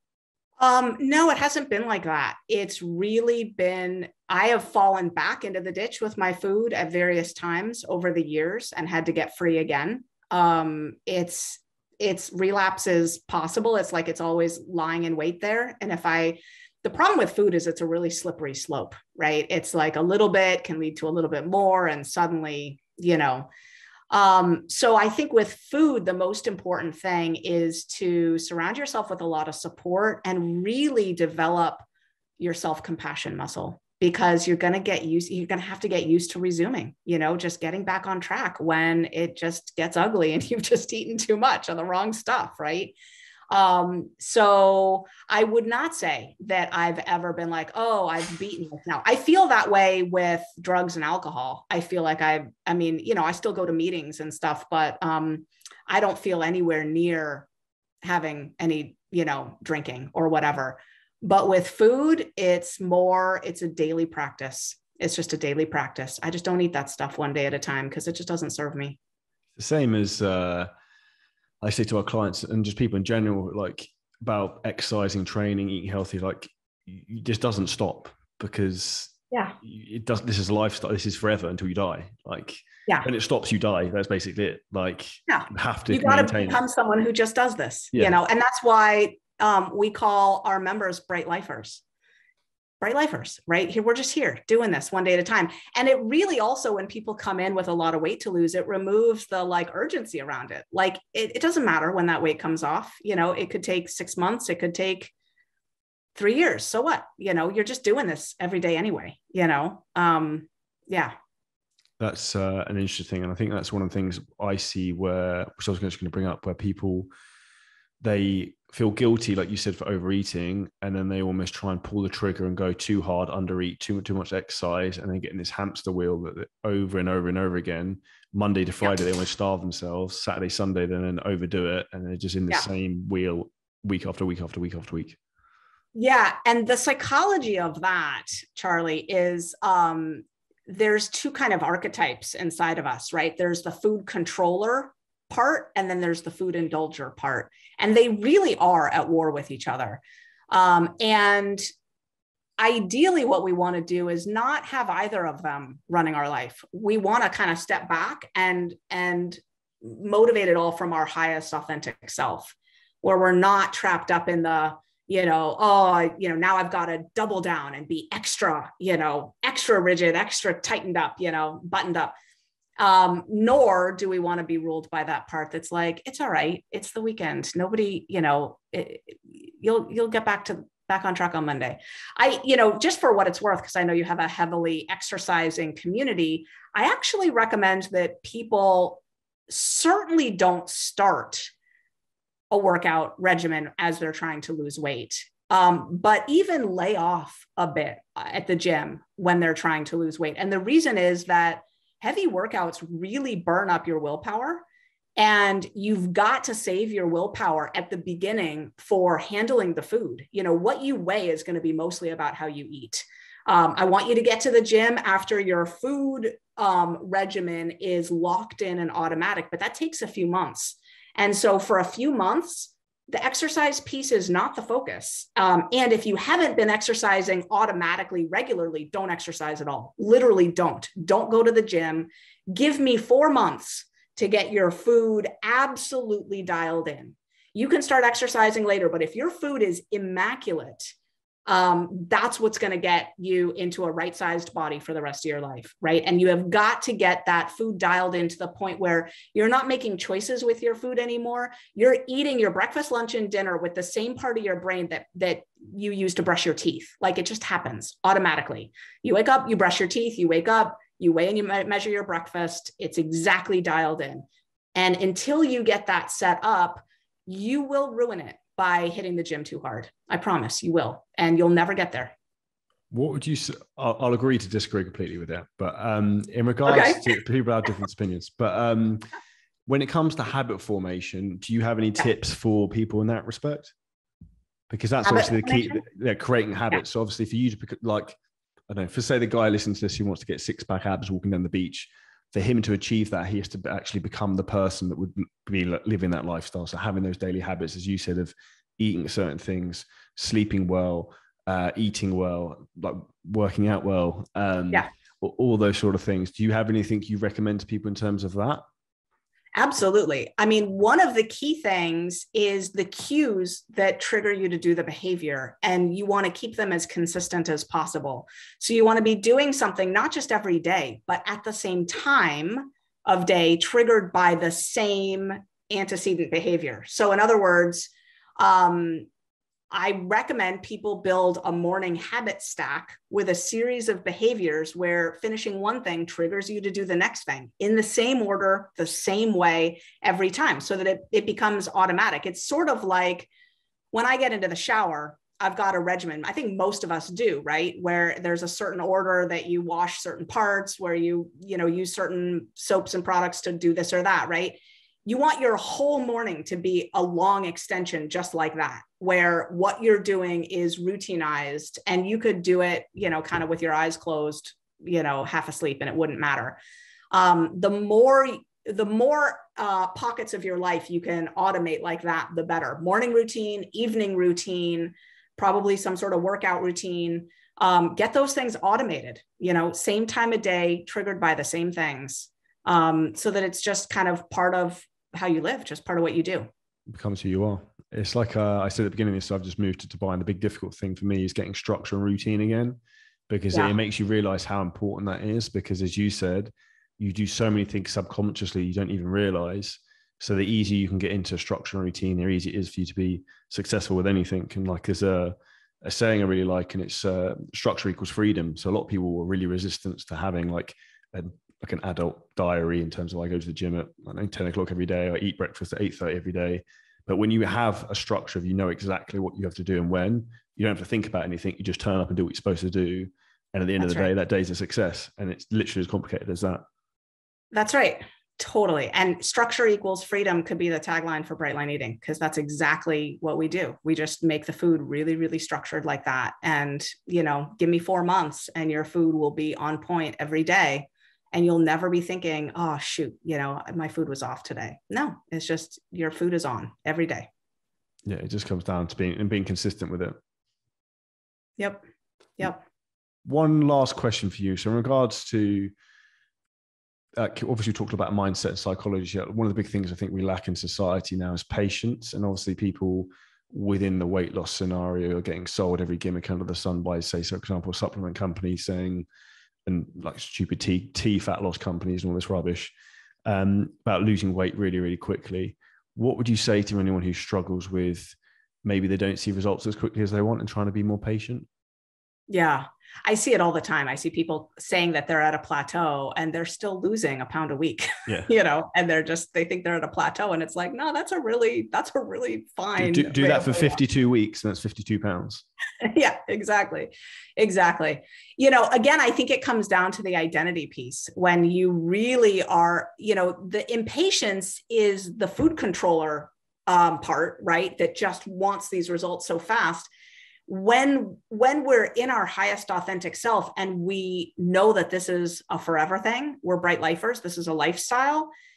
um, no, it hasn't been like that. It's really been, I have fallen back into the ditch with my food at various times over the years and had to get free again. Um, it's, it's relapses possible. It's like it's always lying in wait there. And if I, the problem with food is it's a really slippery slope, right? It's like a little bit can lead to a little bit more. And suddenly, you know, um, so I think with food, the most important thing is to surround yourself with a lot of support and really develop your self compassion muscle because you're going to get used you're going to have to get used to resuming you know just getting back on track when it just gets ugly and you've just eaten too much of the wrong stuff right um, so I would not say that I've ever been like, oh, I've beaten this now. I feel that way with drugs and alcohol. I feel like I, I mean, you know, I still go to meetings and stuff, but um, I don't feel anywhere near having any, you know, drinking or whatever. But with food, it's more, it's a daily practice. It's just a daily practice. I just don't eat that stuff one day at a time because it just doesn't serve me. The same as uh I say to our clients and just people in general, like about exercising, training, eating healthy, like it just doesn't stop because yeah, it does. This is a lifestyle. This is forever until you die. Like yeah, when it stops, you die. That's basically it. Like yeah, you have to. You got to become someone who just does this. Yeah. You know, and that's why um, we call our members bright lifers bright lifers, right? Here, we're just here doing this one day at a time. And it really also, when people come in with a lot of weight to lose, it removes the like urgency around it. Like it, it doesn't matter when that weight comes off. You know, it could take six months, it could take three years. So what? You know, you're just doing this every day anyway, you know? Um, yeah. That's uh, an interesting thing. And I think that's one of the things I see where, which I was just going to bring up, where people, they feel guilty, like you said, for overeating, and then they almost try and pull the trigger and go too hard, undereat, too too much exercise, and then get in this hamster wheel that over and over and over again. Monday to Friday, they almost starve themselves. Saturday, Sunday, then then overdo it, and they're just in the yeah. same wheel week after week after week after week. Yeah, and the psychology of that, Charlie, is um, there's two kind of archetypes inside of us, right? There's the food controller part and then there's the food indulger part. And they really are at war with each other. Um, and ideally what we want to do is not have either of them running our life. We want to kind of step back and and motivate it all from our highest authentic self where we're not trapped up in the you know oh you know now i've got to double down and be extra you know extra rigid extra tightened up you know buttoned up um, nor do we want to be ruled by that part that's like it's all right it's the weekend nobody you know it, you'll you'll get back to back on track on monday. I you know just for what it's worth because i know you have a heavily exercising community i actually recommend that people certainly don't start a workout regimen as they're trying to lose weight. Um, but even lay off a bit at the gym when they're trying to lose weight. And the reason is that heavy workouts really burn up your willpower. And you've got to save your willpower at the beginning for handling the food. You know, what you weigh is going to be mostly about how you eat. Um, I want you to get to the gym after your food um, regimen is locked in and automatic, but that takes a few months. And so for a few months, the exercise piece is not the focus. Um, and if you haven't been exercising automatically regularly, don't exercise at all. Literally, don't. Don't go to the gym. Give me four months to get your food absolutely dialed in. You can start exercising later, but if your food is immaculate, um, that's what's going to get you into a right sized body for the rest of your life, right? And you have got to get that food dialed in to the point where you're not making choices with your food anymore. You're eating your breakfast, lunch, and dinner with the same part of your brain that that you use to brush your teeth. Like it just happens automatically. You wake up, you brush your teeth, you wake up, you weigh and you measure your breakfast. It's exactly dialed in. And until you get that set up, you will ruin it by hitting the gym too hard. I promise you will, and you'll never get there. What would you? I'll, I'll agree to disagree completely with that. But um, in regards okay. to people have different opinions, but um, when it comes to habit formation, do you have any tips for people in that respect? Because that's habit obviously the key. They're creating habits. Yeah. So obviously, for you to pick, like, I don't know, for say the guy listens to this who wants to get six pack abs walking down the beach, for him to achieve that, he has to actually become the person that would be living that lifestyle. So having those daily habits, as you said, of eating certain things, sleeping well, uh, eating well, like working out well, um, yeah. all those sort of things. Do you have anything you recommend to people in terms of that? Absolutely. I mean, one of the key things is the cues that trigger you to do the behavior, and you want to keep them as consistent as possible. So, you want to be doing something not just every day, but at the same time of day, triggered by the same antecedent behavior. So, in other words, um, I recommend people build a morning habit stack with a series of behaviors where finishing one thing triggers you to do the next thing in the same order, the same way every time so that it, it becomes automatic. It's sort of like when I get into the shower, I've got a regimen. I think most of us do, right? Where there's a certain order that you wash certain parts, where you, you know, use certain soaps and products to do this or that, right? You want your whole morning to be a long extension just like that where what you're doing is routinized and you could do it you know kind of with your eyes closed you know half asleep and it wouldn't matter. Um, the more the more uh, pockets of your life you can automate like that the better. Morning routine evening routine probably some sort of workout routine. Um, get those things automated you know same time of day triggered by the same things. Um, so that it's just kind of part of how you live, just part of what you do. It becomes who you are. It's like uh, I said at the beginning of this, I've just moved to Dubai, and the big difficult thing for me is getting structure and routine again, because yeah. it makes you realize how important that is. Because as you said, you do so many things subconsciously you don't even realize. So the easier you can get into structure and routine, the easier it is for you to be successful with anything. And like there's a, a saying I really like, and it's uh, structure equals freedom. So a lot of people were really resistant to having like a like an adult diary in terms of I go to the gym at I know, 10 o'clock every day, I eat breakfast at 8:30 every day. But when you have a structure of you know exactly what you have to do and when, you don't have to think about anything. You just turn up and do what you're supposed to do. And at the end That's of the right. day, that day's a success. And it's literally as complicated as that. That's right. Totally. And structure equals freedom could be the tagline for Brightline Eating because that's exactly what we do. We just make the food really, really structured like that. And, you know, give me four months and your food will be on point every day and you'll never be thinking, oh, shoot, you know, my food was off today. No, it's just your food is on every day. Yeah, it just comes down to being and being consistent with it. Yep. Yep. One last question for you. So, in regards to uh, obviously, we talked about mindset and psychology. One of the big things I think we lack in society now is patience. And obviously, people within the weight loss scenario are getting sold every gimmick under the sun by, say, for example, a supplement company saying, and like stupid tea, tea fat loss companies and all this rubbish um, about losing weight really, really quickly. What would you say to anyone who struggles with maybe they don't see results as quickly as they want and trying to be more patient? Yeah. I see it all the time. I see people saying that they're at a plateau and they're still losing a pound a week. Yeah. you know, and they're just they think they're at a plateau and it's like, no, that's a really that's a really fine. Do, do that for 52 weeks and that's 52 pounds. yeah, exactly. Exactly. You know, again, I think it comes down to the identity piece when you really are, you know, the impatience is the food controller um, part, right? That just wants these results so fast when when we're in our highest authentic self and we know that this is a forever thing we're bright lifers this is a lifestyle